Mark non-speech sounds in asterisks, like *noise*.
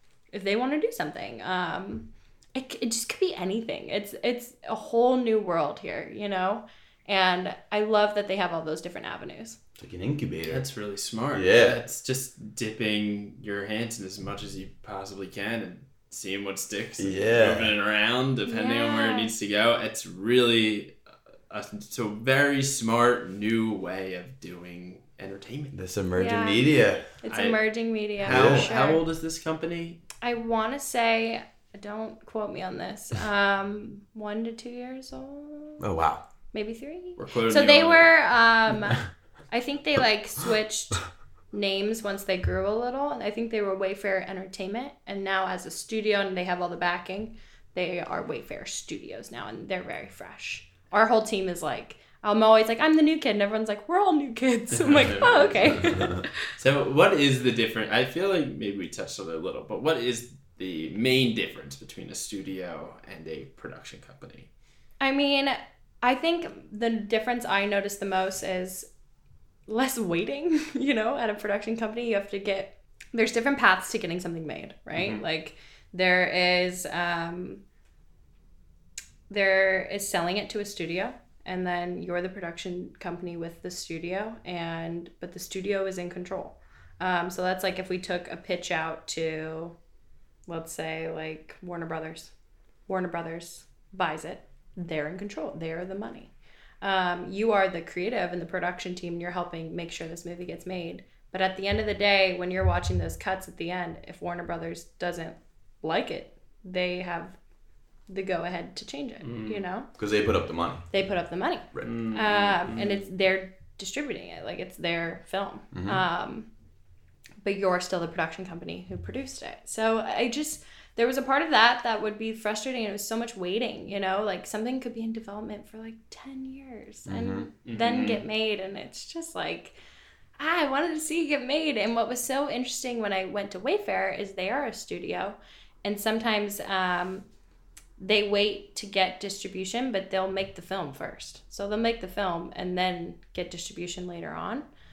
if they want to do something. Um, it, it just could be anything. It's it's a whole new world here, you know. And I love that they have all those different avenues. It's like an incubator. That's really smart. Yeah. It's just dipping your hands in as much as you possibly can and seeing what sticks. and Yeah. Moving it around depending on where it needs to go. It's really a so very smart new way of doing entertainment. This emerging Yeah. media. It's I- emerging media. How sure. how old is this company? I want to say, don't quote me on this. *laughs* Um, one to two years old, Oh wow. maybe three. We're So they on were. Um, *laughs* I think they like switched names once they grew a little. I think they were Wayfarer Entertainment, and now as a studio, and they have all the backing. They are Wayfarer Studios now, and they're very fresh. Our whole team is like. I'm always like, I'm the new kid, and everyone's like, we're all new kids. *laughs* I'm like, oh, okay. So what is the difference? I feel like maybe we touched on it a little, but what is the main difference between a studio and a production company? I mean, I think the difference I notice the most is less waiting, *laughs* you know, at a production company. You have to get, there's different paths to getting something made, right? Like there is, um, there is selling it to a studio and then you're the production company with the studio and but the studio is in control um, so that's like if we took a pitch out to let's say like warner brothers. Warner brothers buys it. They're in control. They're the money. Um, you are the creative and the production team and you're helping make sure this movie gets made. But at the end of the day when you're watching those cuts at the end if warner brothers doesn't like it they have the go ahead to change it you know? Because they put up the money. they put up the money. Right. um, and it's they're distributing it. Like it's their film. Um, but you're still the production company who produced it. So i just there was a part of that that would be frustrating. It was so much waiting you know like something could be in development for like 10 years and then get made. And it's just like ah, i wanted to see it get made. And what was so interesting when i went to wayfarer is they are a studio and sometimes um, they wait to get distribution, but they'll make the film first. So they'll make the film and then get distribution later on.